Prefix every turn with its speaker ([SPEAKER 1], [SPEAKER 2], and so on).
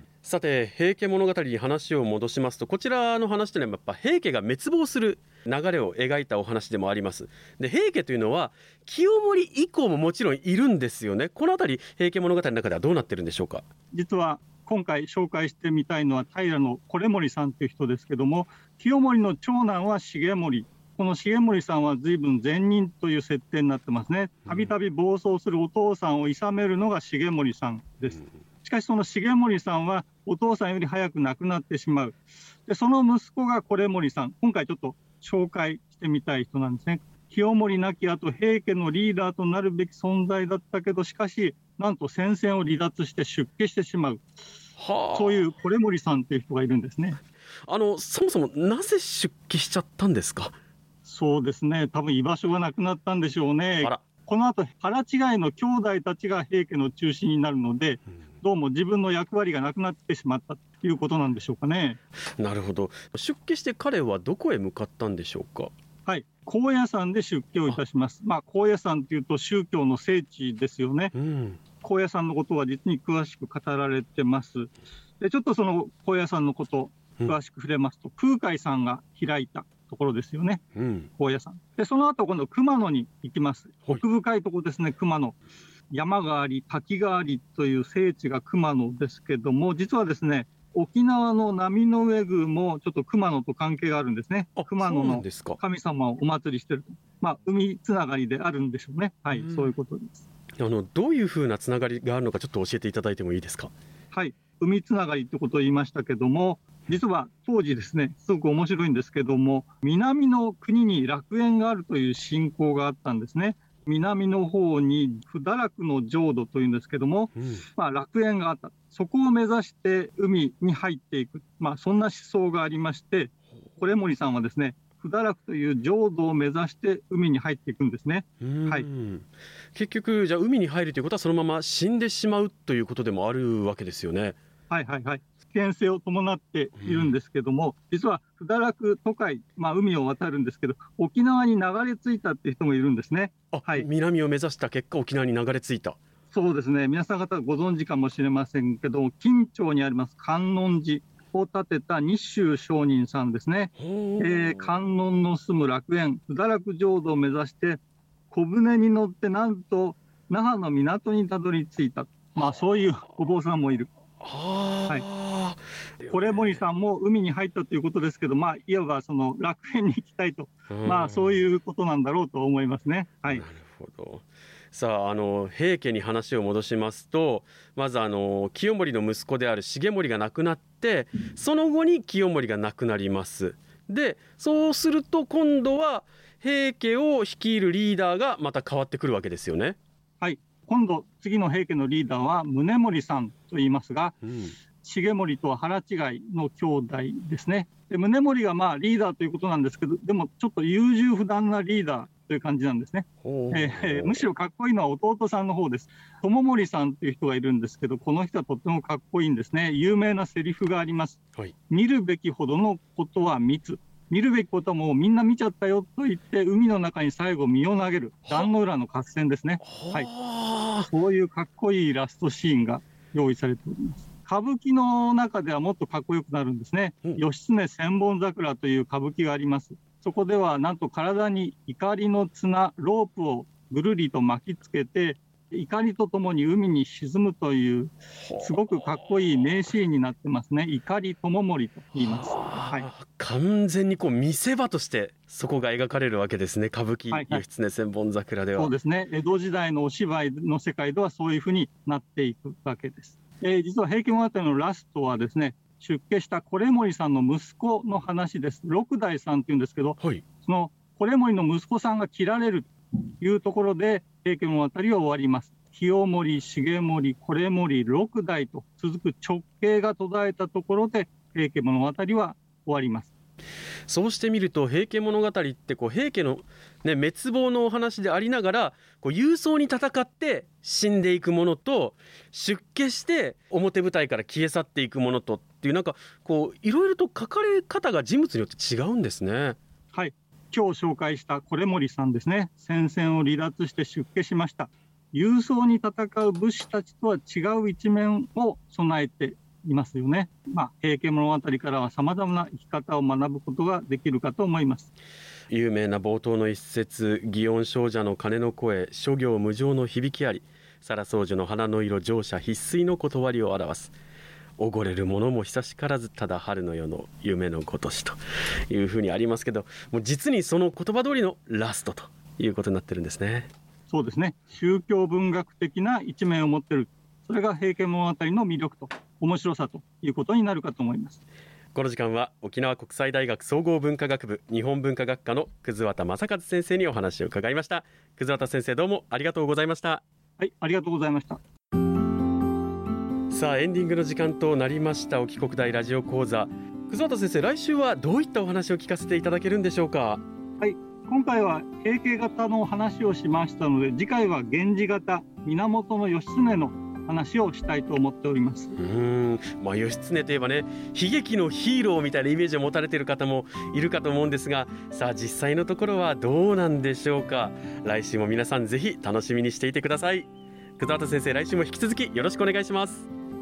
[SPEAKER 1] さて平家物語に話を戻しますとこちらの話というのはやっぱ平家が滅亡する流れを描いたお話でもあります。で平家というのは清盛以降ももちろんいるんですよね。この辺り平家物語の中ではどうなってるんでしょうか？
[SPEAKER 2] 実は今回紹介してみたいのは平の惟盛さんという人ですけども清盛の長男は重盛。この重盛さんは随分善人という設定になってますね。たびたび暴走するお父さんを諌めるのが重盛さんです、うん。しかしその重盛さんはお父さんより早く亡くなってしまう。でその息子が惟盛さん、今回ちょっと紹介してみたい人なんですね。清盛亡き後、平家のリーダーとなるべき存在だったけど、しかし、なんと戦線を離脱して出家してしまう。はあ、そういう惟盛さんという人がいるんですね。
[SPEAKER 1] あのそもそもなぜ出家しちゃったんですか？
[SPEAKER 2] そうですね、多分居場所がなくなったんでしょうね。この後腹違いの兄弟たちが平家の中心になるので、うんどうも自分の役割がなくなってしまったということなんでしょうかね。
[SPEAKER 1] なるほど出家して彼はどこへ向かったんでしょうか？
[SPEAKER 2] はい高野山で出家をいたします。まあ、高野山というと宗教の聖地ですよね。うん、高野山のことは実に詳しく語られてます。で、ちょっとその高野山のこと、詳しく触れますと、うん、空海さんが開いたところですよね。うん、高野山。で、その後今度熊野に行きます。奥深いところですね、熊野。山があり、滝がありという聖地が熊野ですけども、実はですね、沖縄の波の上宮もちょっと熊野と関係があるんですね。熊野の神様をお祭りしてると。まあ、海つながりであるんでしょうね。はい、うそういうことです。
[SPEAKER 1] あのどういうふうなつながりがあるのか、ちょっと教えていただいてもいいですか？
[SPEAKER 2] はい、海つながりってことを言いましたけども、実は当時ですね、すごく面白いんですけども、南の国に楽園があるという信仰があったんですね。南の方に不堕落の浄土というんですけども、楽園があった、そこを目指して海に入っていく、まあ、そんな思想がありまして、惟盛さんはですね、不堕落という浄土を目指して海に入っていくんですね。はい、
[SPEAKER 1] 結局、じゃあ海に入るということは、そのまま死んでしまうということでもあるわけですよね。
[SPEAKER 2] はいはいはい。危険性を伴っているんですけども、うん、実は不堕落都会、まあ、海を渡るんですけど、沖縄に流れ着いたっていう人もいるんですね。
[SPEAKER 1] はい、南を目指した結果、沖縄に流れ着いた。
[SPEAKER 2] そうですね、皆さん方ご存知かもしれませんけど、金町にあります観音寺。を建てた日州上人さんですね、えー、観音の住む楽園、不堕落浄土を目指して、小舟に乗って、なんと那覇の港にたどり着いた、まあ、そういうお坊さんもいる。はい、れ森さんも海に入ったということですけど、まあ、いわばその楽園に行きたいと、まあ、そういうことなんだろうと思いますね。はい、なるほど。
[SPEAKER 1] さああの平家に話を戻しますとまずあの清盛の息子である重盛が亡くなってその後に清盛が亡くなります。でそうすると今度は平家を率いるリーダーがまた変わってくるわけですよね。
[SPEAKER 2] はい。今度次の平家のリーダーは宗盛さんと言いますが、うん、重盛とは腹違いの兄弟ですね。で宗盛がまあリーダーということなんですけどでもちょっと優柔不断なリーダーという感じなんですね、えー、むしろかっこいいのは弟さんの方です。友森さんという人がいるんですけどこの人はとってもかっこいいんですね。有名なセリフがあります、はい、見るべきほどのことは密見るべきことはもうみんな見ちゃったよと言って海の中に最後身を投げる。壇の浦の合戦ですね。はい。そういうかっこいいラストシーンが用意されております歌舞伎の中ではもっとかっこよくなるんですね、うん、義経千本桜という歌舞伎があります。そこではなんと体に怒りの綱ロープをぐるりと巻きつけて怒りとともに海に沈むというすごくかっこいい名シーンになってますね。怒り友森と言います、
[SPEAKER 1] はい、完全にこう見せ場としてそこが描かれるわけですね。歌舞伎、はいはい、義経千本桜では。
[SPEAKER 2] そうですね。江戸時代のお芝居の世界ではそういうふうになっていくわけですえー、実は「平家物語」のラストはですね出家した惟森さんの息子の話です。六代さんっていうんですけど、はい、その惟森の息子さんが切られるというところで平家物語は終わります。清盛重盛惟森六代と続く直系が途絶えたところで平家物語は終わります
[SPEAKER 1] そうしてみると平家物語ってこう平家の、ね、滅亡のお話でありながらこう勇壮に戦って死んでいくものと出家して表舞台から消え去っていくものとっていうなんかこういろいろと書かれ方が人物によって違うんですね。
[SPEAKER 2] はい。今日紹介した惟森さんですね。戦線を離脱して出家しました。勇壮に戦う武士たちとは違う一面を備えていますよね。まあ、平家物語からはさまざまな生き方を学ぶことができるかと思います。
[SPEAKER 1] 有名な冒頭の一節祇園少女の鐘の声諸行無常の響きあり皿宗樹の花の色乗車必須の断りを表すおごれるものも久しからずただ春の夜の夢のごとしというふうにありますけどもう実にその言葉通りのラストということになってるんですね。
[SPEAKER 2] そうですね。宗教文学的な一面を持ってる。それが平家物語の魅力と面白さということになるかと思います。
[SPEAKER 1] この時間は沖縄国際大学総合文化学部日本文化学科の葛畑正和先生にお話を伺いました。葛畑先生どうもありがとうございました。
[SPEAKER 2] はいありがとうございました。
[SPEAKER 1] さあエンディングの時間となりました沖国大ラジオ講座。葛畑先生来週はどういったお話を聞かせていただけるんでしょうか？
[SPEAKER 2] はい今回は平家型の話をしましたので次回は源氏型源義経の話をしたいと思っております。
[SPEAKER 1] うん。まあ義経といえばね悲劇のヒーローみたいなイメージを持たれている方もいるかと思うんですがさあ実際のところはどうなんでしょうか。来週も皆さんぜひ楽しみにしていてください。久田先生来週も引き続きよろしくお願いします。